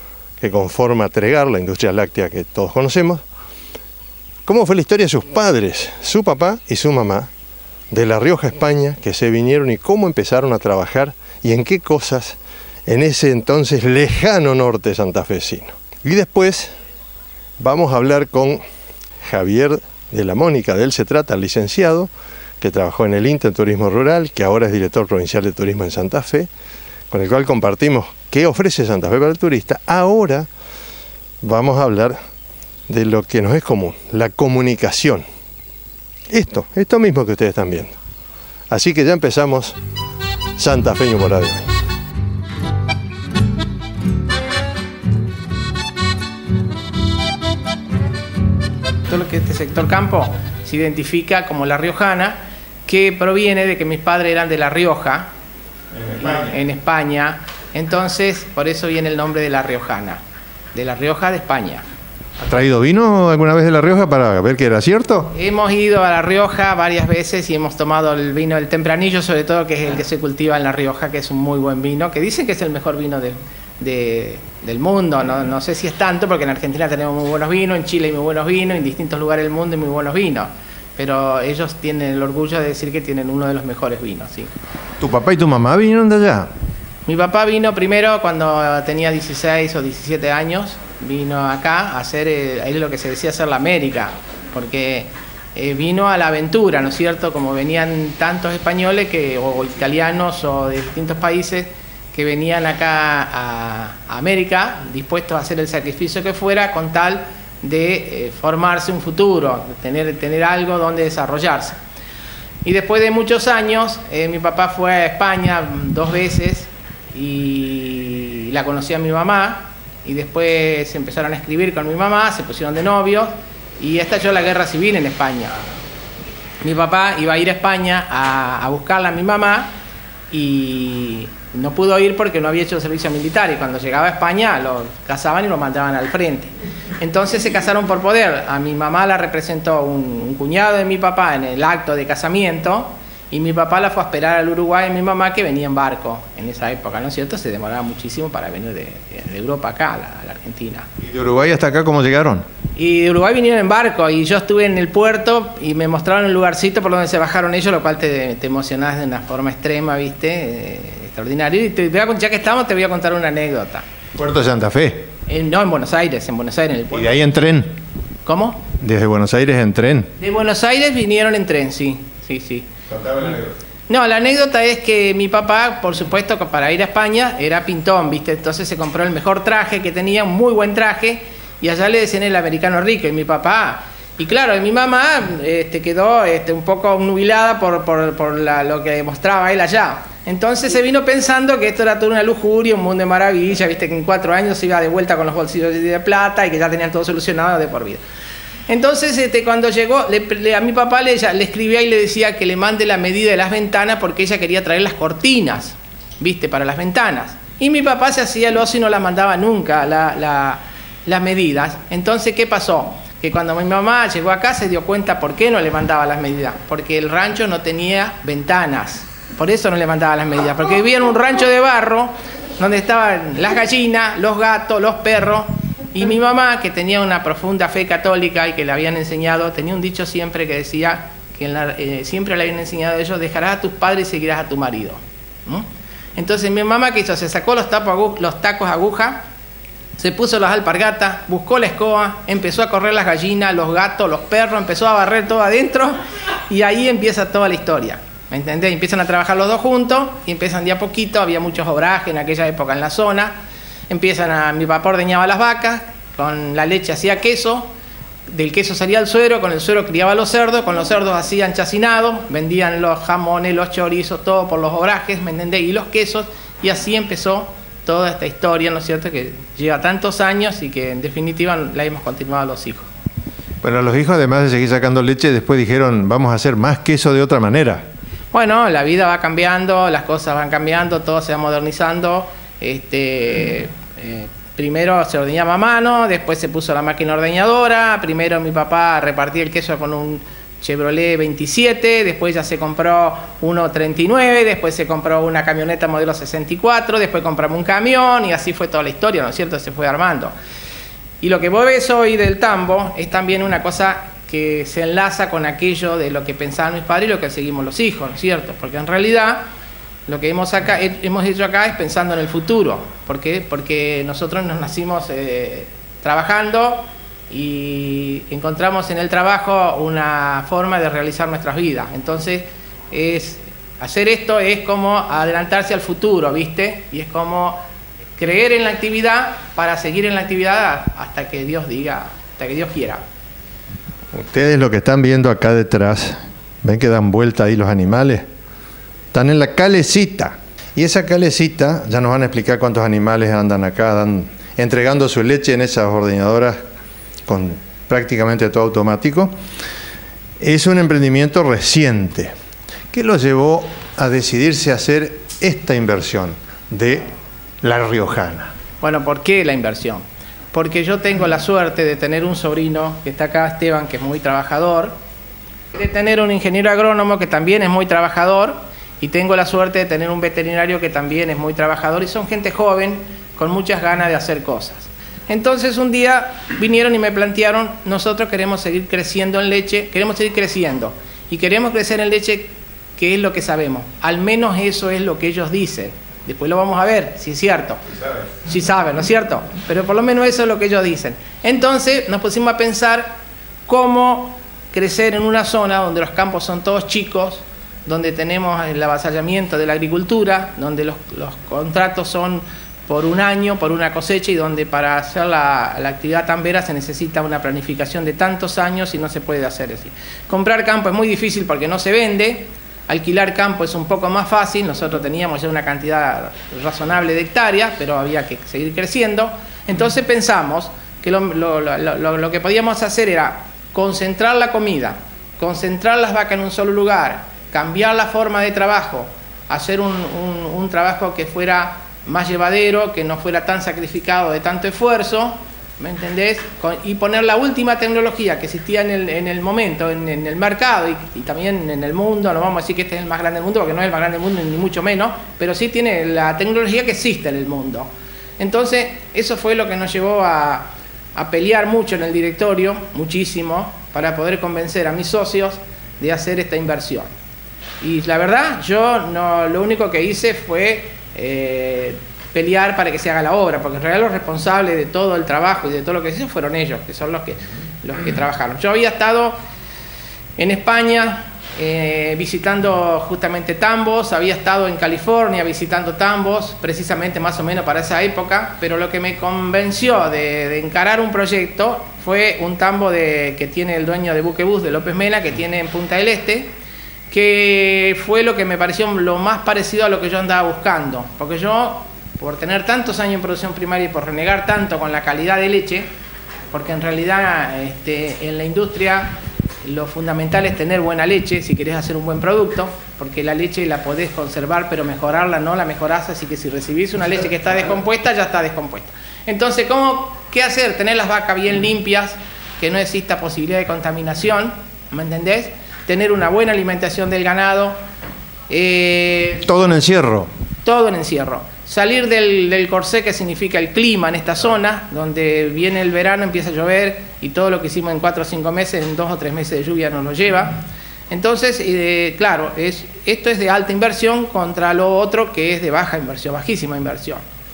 que conforma Tregar, la industria láctea que todos conocemos, cómo fue la historia de sus padres, su papá y su mamá, de La Rioja, España, que se vinieron y cómo empezaron a trabajar y en qué cosas en ese entonces lejano norte santafesino. Y después vamos a hablar con Javier de la Mónica, de él se trata, licenciado, que trabajó en el INTA en Turismo Rural, que ahora es director provincial de turismo en Santa Fe, con el cual compartimos qué ofrece Santa Fe para el turista. Ahora vamos a hablar de lo que nos es común, la comunicación. Esto, esto mismo que ustedes están viendo. Así que ya empezamos Santa Fe por hoy. Todo lo que este sector campo se identifica como la riojana, que proviene de que mis padres eran de La Rioja, en España. Entonces, por eso viene el nombre de La Riojana, de La Rioja de España. ¿Ha traído vino alguna vez de La Rioja para ver que era cierto? Hemos ido a La Rioja varias veces y hemos tomado el vino del Tempranillo, sobre todo, que es el que se cultiva en La Rioja, que es un muy buen vino, que dicen que es el mejor vino del mundo. No, no sé si es tanto, porque en Argentina tenemos muy buenos vinos, en Chile hay muy buenos vinos, en distintos lugares del mundo hay muy buenos vinos pero ellos tienen el orgullo de decir que tienen uno de los mejores vinos, sí. ¿Tu papá y tu mamá vinieron de allá? Mi papá vino primero cuando tenía 16 o 17 años, vino acá a hacer, eh, lo que se decía hacer la América, porque eh, vino a la aventura, ¿no es cierto? Como venían tantos españoles que, o italianos o de distintos países que venían acá a, América dispuestos a hacer el sacrificio que fuera con tal de eh, formarse un futuro, tener, tener algo donde desarrollarse. Y después de muchos años, eh, mi papá fue a España dos veces y la conocí a mi mamá y después se empezaron a escribir con mi mamá, se pusieron de novios y estalló la guerra civil en España. Mi papá iba a ir a España a, a buscarla a mi mamá y no pudo ir porque no había hecho servicio militar y cuando llegaba a España lo casaban y lo mandaban al frente. Entonces se casaron por poder. A mi mamá la representó un, cuñado de mi papá en el acto de casamiento y mi papá la fue a esperar al Uruguay y mi mamá que venía en barco en esa época, ¿no es cierto? Se demoraba muchísimo para venir de, Europa acá, a la, Argentina. ¿Y de Uruguay hasta acá cómo llegaron? Y de Uruguay vinieron en barco y yo estuve en el puerto y me mostraron el lugarcito por donde se bajaron ellos, lo cual te, te emocionás de una forma extrema, ¿viste? Eh, extraordinario. Y te, ya que estamos te voy a contar una anécdota. Puerto de Santa Fe. no, en Buenos Aires, en Buenos Aires, en el puerto. ¿Y de ahí en tren? ¿Cómo? Desde Buenos Aires en tren. De Buenos Aires vinieron en tren, sí, sí, sí. Contame la anécdota. No, la anécdota es que mi papá, por supuesto, para ir a España era pintón, ¿viste? Entonces se compró el mejor traje que tenía, un muy buen traje, y allá le decían el americano rico, y mi papá... Y claro, mi mamá este, quedó este, un poco nubilada por, lo que mostraba él allá. Entonces se vino pensando que esto era toda una lujuria, un mundo de maravilla, viste que en cuatro años se iba de vuelta con los bolsillos de plata y que ya tenían todo solucionado de por vida. Entonces, este, cuando llegó, a mi papá le, le, escribía y le decía que le mande la medida de las ventanas porque ella quería traer las cortinas, viste, para las ventanas. Y mi papá se hacía el oso y no las mandaba nunca las medidas. Entonces, ¿qué pasó? Que cuando mi mamá llegó acá se dio cuenta por qué no le mandaba las medidas. Porque el rancho no tenía ventanas. Por eso no le mandaba las medidas, porque vivía en un rancho de barro donde estaban las gallinas, los gatos, los perros. Y mi mamá, que tenía una profunda fe católica y que le habían enseñado, tenía un dicho siempre que decía que eh, siempre le habían enseñado a ellos, dejarás a tus padres y seguirás a tu marido. Entonces mi mamá que hizo, se sacó los, los tacos aguja, se puso las alpargatas, buscó la escoba, empezó a correr las gallinas, los gatos, los perros, empezó a barrer todo adentro y ahí empieza toda la historia. ¿Me entendés? Empiezan a trabajar los dos juntos y empiezan de a poquito, había muchos obrajes en aquella época en la zona. Empiezan a, mi papá ordeñaba las vacas, con la leche hacía queso, del queso salía el suero, con el suero criaba los cerdos, con los cerdos hacían chacinado, vendían los jamones, los chorizos, todo por los obrajes, ¿me entendés? Y los quesos, y así empezó toda esta historia, ¿no es cierto?, que lleva tantos años y que en definitiva la hemos continuado a los hijos. Bueno, los hijos además de seguir sacando leche, después dijeron, vamos a hacer más queso de otra manera. Bueno, la vida va cambiando, las cosas van cambiando, todo se va modernizando. Este, eh, primero se ordeñaba a mano, después se puso la máquina ordeñadora, primero mi papá repartía el queso con un Chevrolet 27, después ya se compró uno 39, después se compró una camioneta modelo 64, después compramos un camión y así fue toda la historia, ¿no es cierto? Se fue armando. Y lo que vos ves hoy del tambo es también una cosa que se enlaza con aquello de lo que pensaban mis padres y lo que seguimos los hijos, ¿no es cierto? Porque en realidad lo que hemos, acá, hemos hecho acá es pensando en el futuro. ¿Por qué? Porque nosotros nos nacimos eh, trabajando y encontramos en el trabajo una forma de realizar nuestras vidas. Entonces, es, hacer esto es como adelantarse al futuro, ¿viste? Y es como creer en la actividad para seguir en la actividad hasta que Dios diga, hasta que Dios quiera. Ustedes lo que están viendo acá detrás, ven que dan vuelta ahí los animales están en la calecita. Y esa calecita, ya nos van a explicar cuántos animales andan acá, entregando su leche en esas ordenadoras con prácticamente todo automático. Es un emprendimiento reciente. ¿Qué lo llevó a decidirse hacer esta inversión de La Riojana? Bueno, ¿por qué la inversión? Porque yo tengo la suerte de tener un sobrino que está acá, Esteban, que es muy trabajador, de tener un ingeniero agrónomo que también es muy trabajador, y tengo la suerte de tener un veterinario que también es muy trabajador y son gente joven con muchas ganas de hacer cosas. Entonces un día vinieron y me plantearon, nosotros queremos seguir creciendo en leche, queremos seguir creciendo y queremos crecer en leche, que es lo que sabemos. Al menos eso es lo que ellos dicen. Después lo vamos a ver, si es cierto. Si saben. Si saben, ¿no es cierto? Pero por lo menos eso es lo que ellos dicen. Entonces nos pusimos a pensar cómo crecer en una zona donde los campos son todos chicos, donde tenemos el avasallamiento de la agricultura, donde los, contratos son por un año, por una cosecha y donde para hacer la, la, actividad tambera se necesita una planificación de tantos años y no se puede hacer así. Comprar campo es muy difícil porque no se vende, alquilar campo es un poco más fácil, nosotros teníamos ya una cantidad razonable de hectáreas, pero había que seguir creciendo, entonces pensamos que lo, lo que podíamos hacer era concentrar la comida, concentrar las vacas en un solo lugar, cambiar la forma de trabajo, hacer un, trabajo que fuera más llevadero, que no fuera tan sacrificado de tanto esfuerzo, ¿me entendés? Y poner la última tecnología que existía en el, momento, en, el mercado y, también en el mundo, no vamos a decir que este es el más grande del mundo, porque no es el más grande del mundo ni mucho menos, pero sí tiene la tecnología que existe en el mundo. Entonces, eso fue lo que nos llevó a, a pelear mucho en el directorio, muchísimo, para poder convencer a mis socios de hacer esta inversión. Y la verdad, yo no, lo único que hice fue eh, pelear para que se haga la obra, porque en realidad los responsables de todo el trabajo y de todo lo que se hizo fueron ellos, que son los que, los que trabajaron. Yo había estado en España eh, visitando justamente tambos, había estado en California visitando tambos, precisamente más o menos para esa época, pero lo que me convenció de, encarar un proyecto fue un tambo de, que tiene el dueño de Buquebus, de López Mena, que tiene en Punta del Este, que fue lo que me pareció lo más parecido a lo que yo andaba buscando. Porque yo, por tener tantos años en producción primaria y por renegar tanto con la calidad de leche, porque en realidad este, en la industria lo fundamental es tener buena leche si querés hacer un buen producto, porque la leche la podés conservar, pero mejorarla no la mejorás, así que si recibís una leche que está descompuesta, ya está descompuesta. Entonces, ¿cómo, ¿qué hacer? Tener las vacas bien limpias, que no exista posibilidad de contaminación, ¿me entendés? Tener una buena alimentación del ganado. Eh, todo en encierro. Todo en encierro. Salir del, corsé, que significa el clima en esta zona, donde viene el verano, empieza a llover y todo lo que hicimos en cuatro o cinco meses, en dos o tres meses de lluvia nos lo lleva. Entonces, eh, claro, es, esto es de alta inversión contra lo otro que es de baja inversión, bajísima inversión.